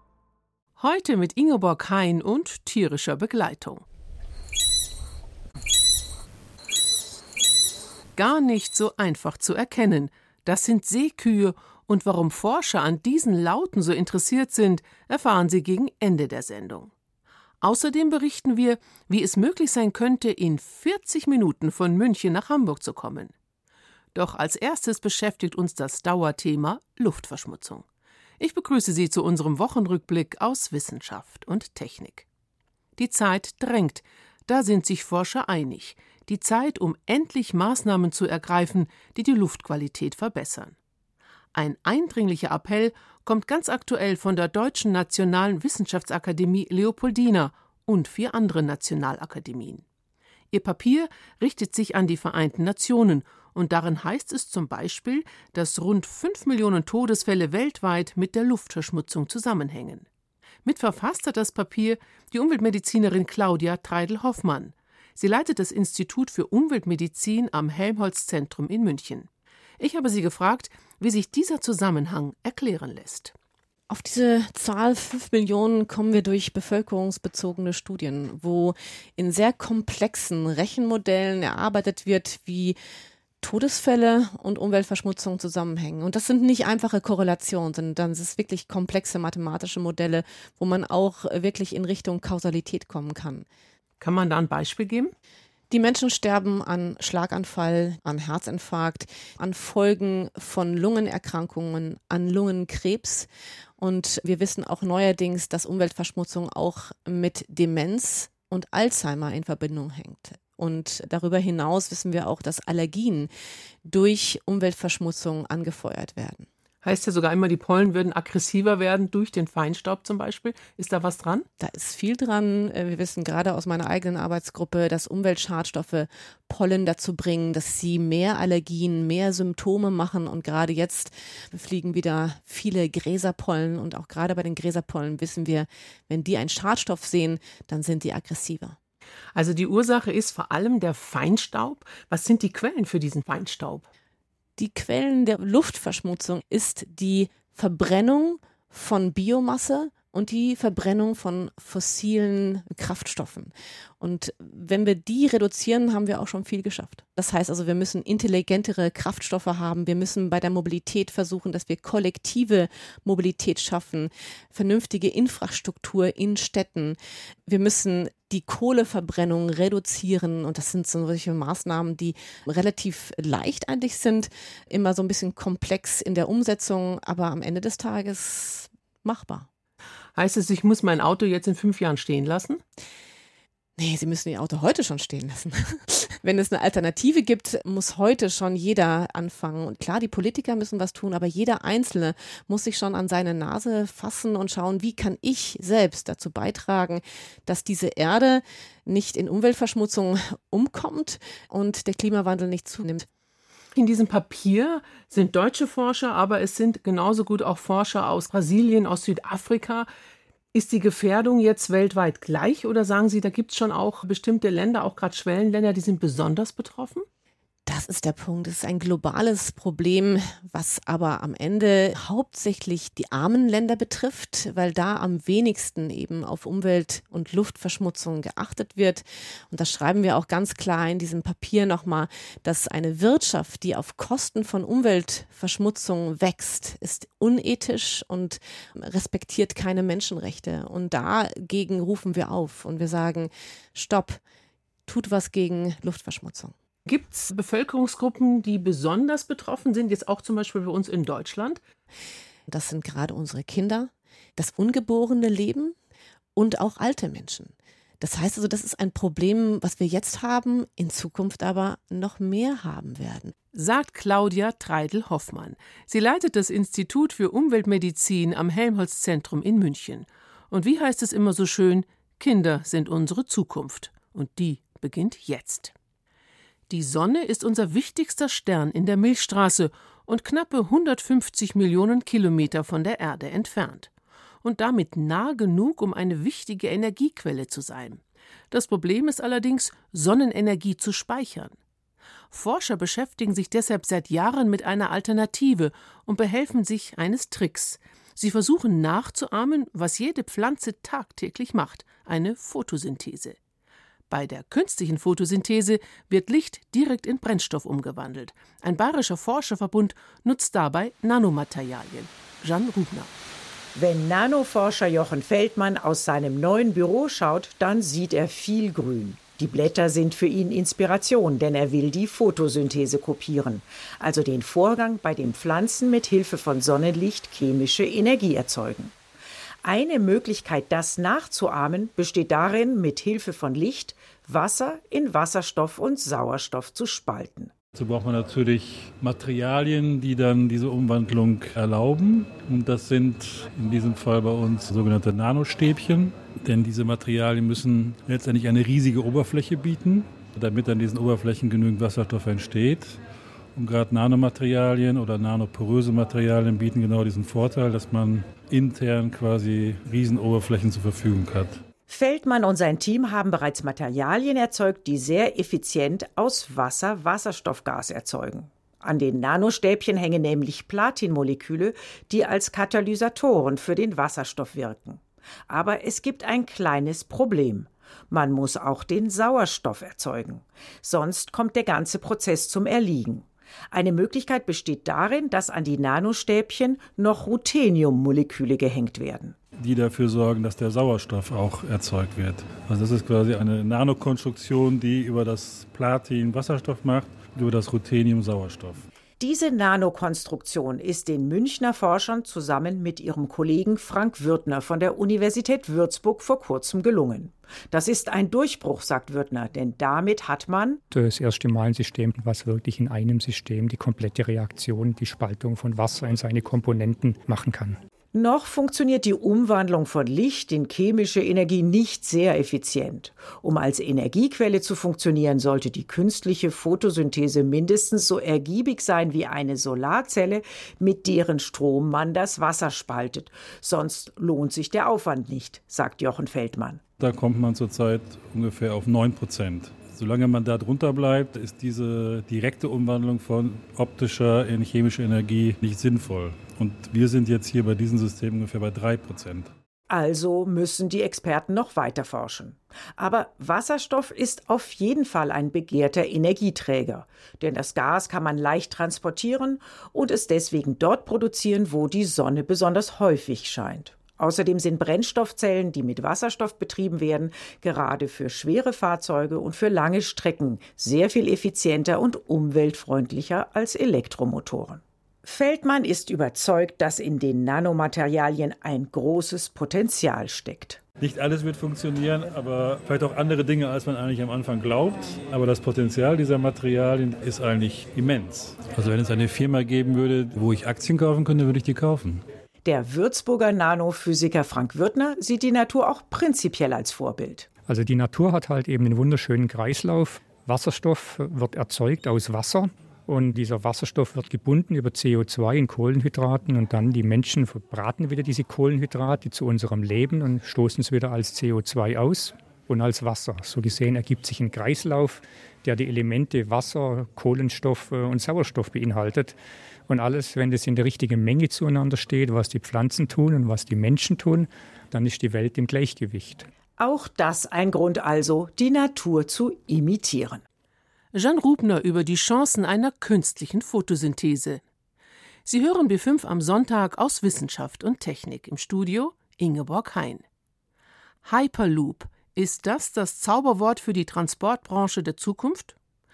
Heute mit Ingeborg Hein und tierischer Begleitung. Gar nicht so einfach zu erkennen. Das sind Seekühe und warum Forscher an diesen Lauten so interessiert sind, erfahren Sie gegen Ende der Sendung. Außerdem berichten wir, wie es möglich sein könnte, in 40 Minuten von München nach Hamburg zu kommen. Doch als erstes beschäftigt uns das Dauerthema Luftverschmutzung. Ich begrüße Sie zu unserem Wochenrückblick aus Wissenschaft und Technik. Die Zeit drängt, da sind sich Forscher einig, die Zeit, um endlich Maßnahmen zu ergreifen, die die Luftqualität verbessern. Ein eindringlicher Appell kommt ganz aktuell von der Deutschen Nationalen Wissenschaftsakademie Leopoldina und vier anderen Nationalakademien. Ihr Papier richtet sich an die Vereinten Nationen und darin heißt es zum Beispiel, dass rund fünf Millionen Todesfälle weltweit mit der Luftverschmutzung zusammenhängen. Mitverfasst hat das Papier die Umweltmedizinerin Claudia Treidel-Hoffmann. Sie leitet das Institut für Umweltmedizin am Helmholtz-Zentrum in München. Ich habe sie gefragt, wie sich dieser Zusammenhang erklären lässt. Auf diese Zahl 5 Millionen kommen wir durch bevölkerungsbezogene Studien, wo in sehr komplexen Rechenmodellen erarbeitet wird, wie Todesfälle und Umweltverschmutzung zusammenhängen. Und das sind nicht einfache Korrelationen, sondern das ist wirklich komplexe mathematische Modelle, wo man auch wirklich in Richtung Kausalität kommen kann. Kann man da ein Beispiel geben? Die Menschen sterben an Schlaganfall, an Herzinfarkt, an Folgen von Lungenerkrankungen, an Lungenkrebs. Und wir wissen auch neuerdings, dass Umweltverschmutzung auch mit Demenz und Alzheimer in Verbindung hängt. Und darüber hinaus wissen wir auch, dass Allergien durch Umweltverschmutzung angefeuert werden. Heißt ja sogar immer, die Pollen würden aggressiver werden durch den Feinstaub zum Beispiel. Ist da was dran? Da ist viel dran. Äh, wir wissen gerade aus meiner eigenen Arbeitsgruppe, dass Umweltschadstoffe Pollen dazu bringen, dass sie mehr Allergien, mehr Symptome machen. Und gerade jetzt fliegen wieder viele Gräserpollen. Und auch gerade bei den Gräserpollen wissen wir, wenn die einen Schadstoff sehen, dann sind die aggressiver. Also die Ursache ist vor allem der Feinstaub. Was sind die Quellen für diesen Feinstaub? die Quellen der Luftverschmutzung ist die Verbrennung von Biomasse und die Verbrennung von fossilen Kraftstoffen. Und wenn wir die reduzieren, haben wir auch schon viel geschafft. Das heißt also, wir müssen intelligentere Kraftstoffe haben. Wir müssen bei der Mobilität versuchen, dass wir kollektive Mobilität schaffen, vernünftige Infrastruktur in Städten. Wir müssen die Kohleverbrennung reduzieren. Und das sind so solche Maßnahmen, die relativ leicht eigentlich sind, immer so ein bisschen komplex in der Umsetzung, aber am Ende des Tages machbar. Heißt es, ich muss mein Auto jetzt in fünf Jahren stehen lassen? Nee, Sie müssen Ihr Auto heute schon stehen lassen. Wenn es eine Alternative gibt, muss heute schon jeder anfangen. Und klar, die Politiker müssen was tun, aber jeder Einzelne muss sich schon an seine Nase fassen und schauen, wie kann ich selbst dazu beitragen, dass diese Erde nicht in Umweltverschmutzung umkommt und der Klimawandel nicht zunimmt. In diesem Papier sind deutsche Forscher, aber es sind genauso gut auch Forscher aus Brasilien, aus Südafrika. Ist die Gefährdung jetzt weltweit gleich oder sagen Sie, da gibt es schon auch bestimmte Länder, auch gerade Schwellenländer, die sind besonders betroffen? Das ist der Punkt. Es ist ein globales Problem, was aber am Ende hauptsächlich die armen Länder betrifft, weil da am wenigsten eben auf Umwelt- und Luftverschmutzung geachtet wird. Und das schreiben wir auch ganz klar in diesem Papier nochmal, dass eine Wirtschaft, die auf Kosten von Umweltverschmutzung wächst, ist unethisch und respektiert keine Menschenrechte. Und dagegen rufen wir auf und wir sagen, stopp, tut was gegen Luftverschmutzung. Gibt es Bevölkerungsgruppen, die besonders betroffen sind, jetzt auch zum Beispiel bei uns in Deutschland? Das sind gerade unsere Kinder, das ungeborene Leben und auch alte Menschen. Das heißt also, das ist ein Problem, was wir jetzt haben, in Zukunft aber noch mehr haben werden. Sagt Claudia Treidel-Hoffmann. Sie leitet das Institut für Umweltmedizin am Helmholtz-Zentrum in München. Und wie heißt es immer so schön, Kinder sind unsere Zukunft. Und die beginnt jetzt. Die Sonne ist unser wichtigster Stern in der Milchstraße und knappe 150 Millionen Kilometer von der Erde entfernt. Und damit nah genug, um eine wichtige Energiequelle zu sein. Das Problem ist allerdings, Sonnenenergie zu speichern. Forscher beschäftigen sich deshalb seit Jahren mit einer Alternative und behelfen sich eines Tricks. Sie versuchen nachzuahmen, was jede Pflanze tagtäglich macht, eine Photosynthese. Bei der künstlichen Photosynthese wird Licht direkt in Brennstoff umgewandelt. Ein bayerischer Forscherverbund nutzt dabei Nanomaterialien. Jeanne Rubner. Wenn Nanoforscher Jochen Feldmann aus seinem neuen Büro schaut, dann sieht er viel Grün. Die Blätter sind für ihn Inspiration, denn er will die Photosynthese kopieren, also den Vorgang, bei dem Pflanzen mit Hilfe von Sonnenlicht chemische Energie erzeugen. Eine Möglichkeit, das nachzuahmen, besteht darin, mit Hilfe von Licht Wasser in Wasserstoff und Sauerstoff zu spalten. Dazu braucht man natürlich Materialien, die dann diese Umwandlung erlauben. Und das sind in diesem Fall bei uns sogenannte Nanostäbchen. Denn diese Materialien müssen letztendlich eine riesige Oberfläche bieten, damit an diesen Oberflächen genügend Wasserstoff entsteht. Und gerade Nanomaterialien oder nanoporöse Materialien bieten genau diesen Vorteil, dass man intern quasi Riesenoberflächen zur Verfügung hat. Feldmann und sein Team haben bereits Materialien erzeugt, die sehr effizient aus Wasser Wasserstoffgas erzeugen. An den Nanostäbchen hängen nämlich Platinmoleküle, die als Katalysatoren für den Wasserstoff wirken. Aber es gibt ein kleines Problem. Man muss auch den Sauerstoff erzeugen. Sonst kommt der ganze Prozess zum Erliegen. Eine Möglichkeit besteht darin, dass an die Nanostäbchen noch Rutheniummoleküle gehängt werden die dafür sorgen, dass der Sauerstoff auch erzeugt wird. Also das ist quasi eine Nanokonstruktion, die über das Platin Wasserstoff macht, über das Ruthenium Sauerstoff. Diese Nanokonstruktion ist den Münchner Forschern zusammen mit ihrem Kollegen Frank Würtner von der Universität Würzburg vor kurzem gelungen. Das ist ein Durchbruch, sagt Würtner, denn damit hat man das erste Mal ein System, was wirklich in einem System die komplette Reaktion, die Spaltung von Wasser in seine Komponenten machen kann. Noch funktioniert die Umwandlung von Licht in chemische Energie nicht sehr effizient. Um als Energiequelle zu funktionieren, sollte die künstliche Photosynthese mindestens so ergiebig sein wie eine Solarzelle, mit deren Strom man das Wasser spaltet. Sonst lohnt sich der Aufwand nicht, sagt Jochen Feldmann. Da kommt man zurzeit ungefähr auf 9 Prozent. Solange man da drunter bleibt, ist diese direkte Umwandlung von optischer in chemische Energie nicht sinnvoll. Und wir sind jetzt hier bei diesem System ungefähr bei 3 Prozent. Also müssen die Experten noch weiter forschen. Aber Wasserstoff ist auf jeden Fall ein begehrter Energieträger, denn das Gas kann man leicht transportieren und es deswegen dort produzieren, wo die Sonne besonders häufig scheint. Außerdem sind Brennstoffzellen, die mit Wasserstoff betrieben werden, gerade für schwere Fahrzeuge und für lange Strecken sehr viel effizienter und umweltfreundlicher als Elektromotoren. Feldmann ist überzeugt, dass in den Nanomaterialien ein großes Potenzial steckt. Nicht alles wird funktionieren, aber vielleicht auch andere Dinge, als man eigentlich am Anfang glaubt. Aber das Potenzial dieser Materialien ist eigentlich immens. Also wenn es eine Firma geben würde, wo ich Aktien kaufen könnte, würde ich die kaufen. Der Würzburger Nanophysiker Frank Würtner sieht die Natur auch prinzipiell als Vorbild. Also die Natur hat halt eben einen wunderschönen Kreislauf. Wasserstoff wird erzeugt aus Wasser und dieser Wasserstoff wird gebunden über CO2 in Kohlenhydraten und dann die Menschen verbraten wieder diese Kohlenhydrate zu unserem Leben und stoßen es wieder als CO2 aus und als Wasser. So gesehen ergibt sich ein Kreislauf, der die Elemente Wasser, Kohlenstoff und Sauerstoff beinhaltet. Und alles, wenn das in der richtigen Menge zueinander steht, was die Pflanzen tun und was die Menschen tun, dann ist die Welt im Gleichgewicht. Auch das ein Grund also, die Natur zu imitieren. Jeanne Rubner über die Chancen einer künstlichen Photosynthese. Sie hören B5 am Sonntag aus Wissenschaft und Technik im Studio Ingeborg Hein. Hyperloop, ist das das Zauberwort für die Transportbranche der Zukunft?